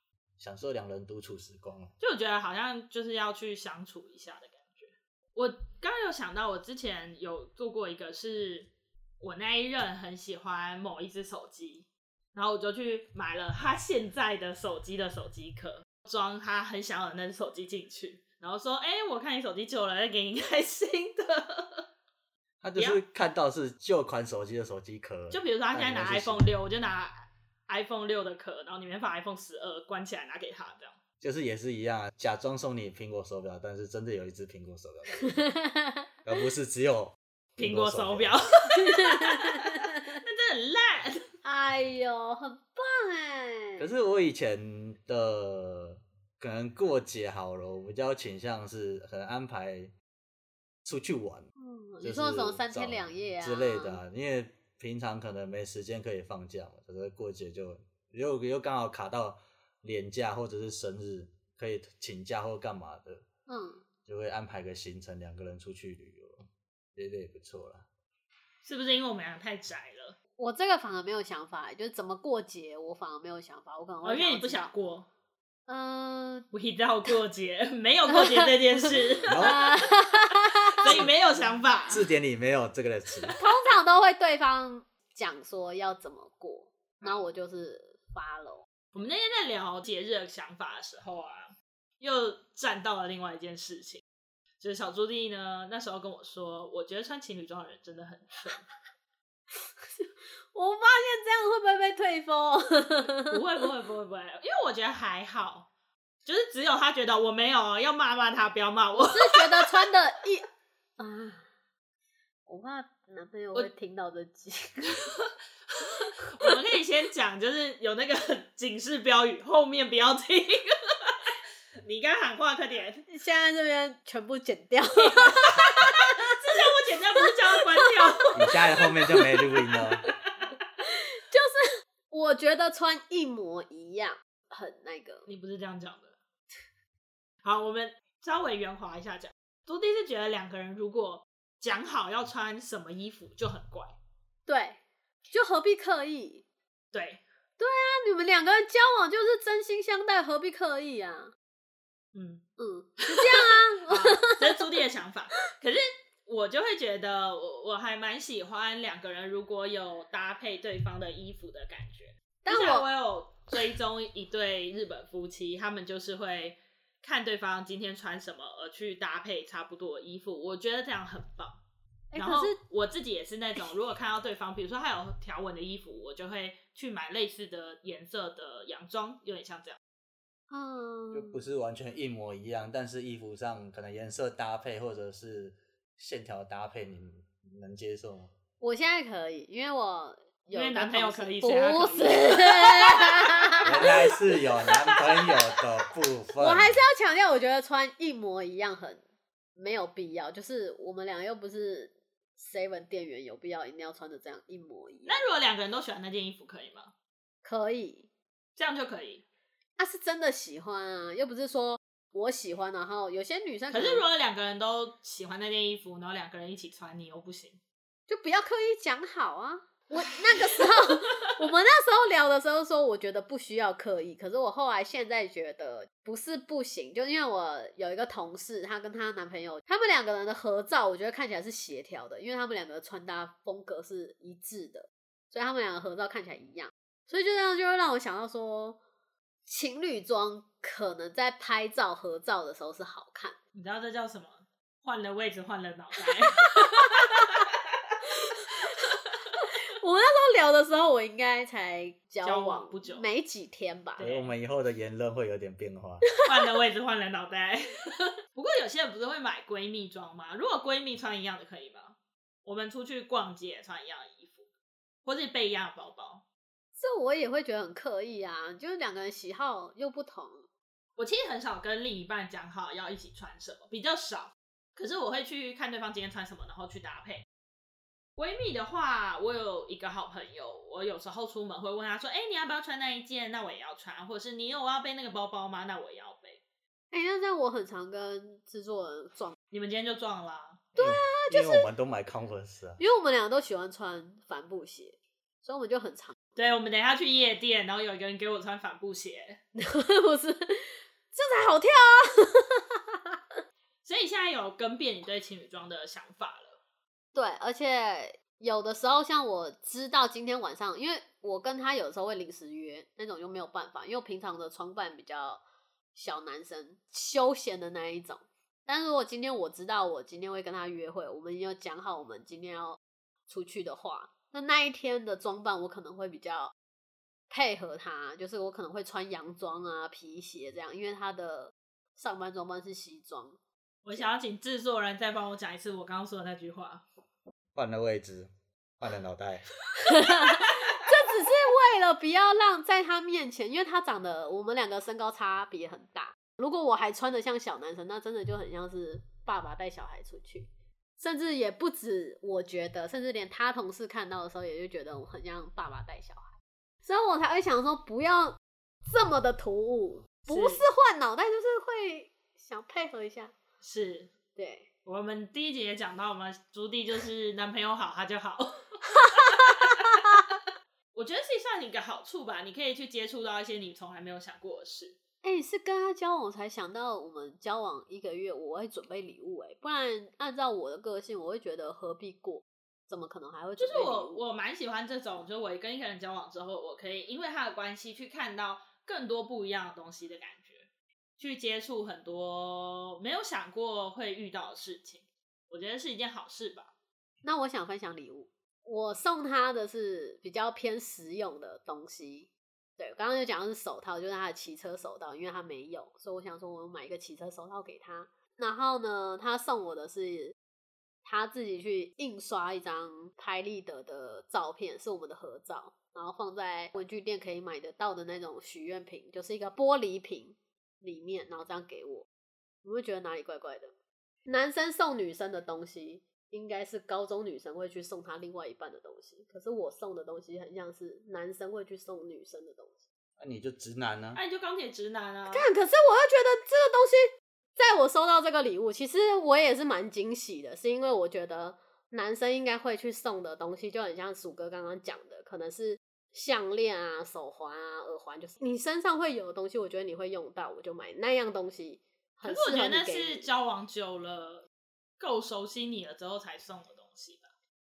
享受两人独处时光啊了。就我觉得好像就是要去相处一下的感觉。我刚刚有想到，我之前有做过一个是，我那一任很喜欢某一只手机，然后我就去买了他现在的手机的手机壳，装他很想要的那只手机进去，然后说：“哎、我看你手机旧了，再给你一台新的。 他就是看到是旧款手机的手机壳”，哎就比如说他现在拿但还是 iPhone 六，我就拿 iPhone 六的壳，然后里面放 iPhone 十二，关起来拿给他这样。就是也是一样啊，假装送你苹果手表，但是真的有一只苹果手表，而不是只有苹果手手表，。 那真的很烂。 哎呦，很棒哎！可是我以前的可能过节好了，我比较倾向是可能安排出去玩，嗯，就你说是什么三找天两夜啊之类的、？啊，因为平常可能没时间可以放假嘛，可是过节就又又刚好卡到年假或者是生日，可以请假或干嘛的，嗯，就会安排个行程，两个人出去旅游，觉得也不错啦。是不是因为我们俩太宅了？我这个反而没有想法，就是怎么过节，我反而没有想法，我可能会哦，因为要你不知道想，过，嗯，我一到过节 没有过节这件 事， 然呃后所以没有想法。字典里没有这个的词， 通常都会对方讲说要怎么过，然后我就是 follow。我们那天在聊节日的想法的时候啊，又站到了另外一件事情，就是小朱棣呢那时候跟我说，我觉得穿情侣装的人真的很蠢， 我发现这样会不会被退 封？不会不会不会不会，因为我觉得还好，就是只有他觉得我没有哦要骂骂他，不要骂我 我。是觉得穿的一啊，我怕男朋友会听到这集。 我们可以先讲，就是有那个 警示标语，后面不要听。 你刚喊话，快点！现在这边全部剪掉，这像我剪掉，不是叫他关掉。 你家人后面就没录音哦了。我觉得穿一模一样很那个。你不是这样讲的。好，我们稍微圆滑一下讲。朱棣是觉得两个人如果讲好要穿什么衣服就很怪，对，就何必刻意？对，那你们两个人交往就是真心相待，何必刻意啊？嗯，嗯，就这样好 啊。这是朱棣的想法。可是我就会觉得我，我还蛮喜欢两个人如果有搭配对方的衣服的感觉。但之前啊我我有追踪一对日本夫妻，他们就是会看对方今天穿什么而去搭配差不多的衣服，我觉得这样很棒。哎、然后可是我自己也是那种，如果看到对方，比如说他有条纹的衣服，我就会去买类似的颜色的洋装，有点像这样。就嗯不，是完全一模一样，但是衣服上可能颜色搭配或者是线条搭配，你你能接受吗？我现在可以，因为我有因为男跟朋友同事可以不所以他可 以是。原来是有男朋友的部分，我还是要强调，我觉得穿一模一样很没有必要，就是我们俩又不是 Seven 店员，有必要一定要穿的这样一模一样？那如果两个人都喜欢那件衣服，可以吗？可以，这样就可以。那、是真的喜欢啊，又不是说我喜欢，然后有些女生可是能如果两个人都喜欢那件衣服，然后两个人一起穿，你又不行。就不要刻意讲好啊。我那个时候，我们那时候聊的时候说，我觉得不需要刻意。可是我后来现在觉得不是不行，就因为我有一个同事，她跟她男朋友，他们两个人的合照，我觉得看起来是协调的，因为他们两个的穿搭风格是一致的，所以他们两个合照看起来一样。所以就这样就会让我想到说，情侣装可能在拍照合照的时候是好看的，你知道这叫什么？换了位置，换了脑袋。我们那时候聊的时候，我应该才交交往往不久没几天吧。所以我们以后的言论会有点变化。 换了位置，换了脑袋。 不过有些人不是会买闺蜜装吗？如果闺蜜穿一样的可以吗？我们出去逛街也穿一样的衣服，或是背一样的包包，这我也会觉得很刻意啊，就是两个人喜好又不同，我其实很少跟另一半讲好要一起穿什么，比较少。可是我会去看对方今天穿什么，然后去搭配。闺蜜的话，我有一个好朋友，我有时候出门会问她说：“哎、你要不要穿那一件？那我也要穿。”或者是“你有要背那个包包吗？那我也要背。哎、那这样我很常跟制作人撞，”你们今天就撞啦、对啊，就是因为我们都买 Converse 啊，因为我们俩都喜欢穿帆布鞋， 所以我们就很常，对，我们等一下去夜店，然后有一个人给我穿帆布鞋，不是，这才好跳啊！所以现在有更变你对情侣装的想法了。对，而且有的时候像我知道今天晚上，因为我跟他有时候会临时约，那种就没有办法，因为我平常的床伴比较小男生休闲的那一种。但如果今天我知道我今天会跟他约会，我们已经有讲好我们今天要出去的话，那那一天的装扮我可能会比较配合他，就是我可能会穿洋装啊、皮鞋这样，因为他的上班装扮是西装，我想要请制作人再帮我讲一次我刚刚说的那句话。换了位置，换了脑袋，啊这只是为了不要让在他面前，因为他长得我们两个身高差别很大。如果我还穿的像小男生，那真的就很像是爸爸带小孩出去，甚至也不止。我觉得，甚至连他同事看到的时候，也就觉得我很像爸爸带小孩，所以我才会想说不要这么的突兀，不是是换脑袋，就是会想配合一下。是对，我们第一集也讲到，我们朱棣就是男朋友好，他就好。 我觉得这算一个好处吧，你可以去接触到一些你从来没有想过的事。哎、是跟他交往才想到，我们交往一个月我会准备礼物、哎，不然按照我的个性，我会觉得何必过？怎么可能还会就准是备礼物？我我蛮喜欢这种，就是我跟一个人交往之后，我可以因为他的关系去看到更多不一样的东西的感觉，去接触很多没有想过会遇到的事情，我觉得是一件好事吧。那我想分享礼物，我送他的是比较偏实用的东西。对，我刚刚就讲的是手套，就是他的骑车手套，因为他没有，所以我想说我买一个骑车手套给他。然后呢，他送我的是他自己去印刷一张拍立得的照片，是我们的合照，然后放在文具店可以买得到的那种许愿瓶，就是一个玻璃瓶里面，然后这样给我，你会觉得哪里怪怪的？男生送女生的东西，应该是高中女生会去送她另外一半的东西，可是我送的东西很像是男生会去送女生的东西。那你就直男啊呢、那、你就钢铁直男啊，但可是我又觉得这个东西，在我收到这个礼物，其实我也是蛮惊喜的，是因为我觉得男生应该会去送的东西，就很像鼠哥刚刚讲的，可能是项链啊、手环啊、耳环，就是你身上会有的东西，我觉得你会用到，我就买那样东西。可很是适合我觉得你那给是你交往久了，够熟悉你了之后才送的东西吧，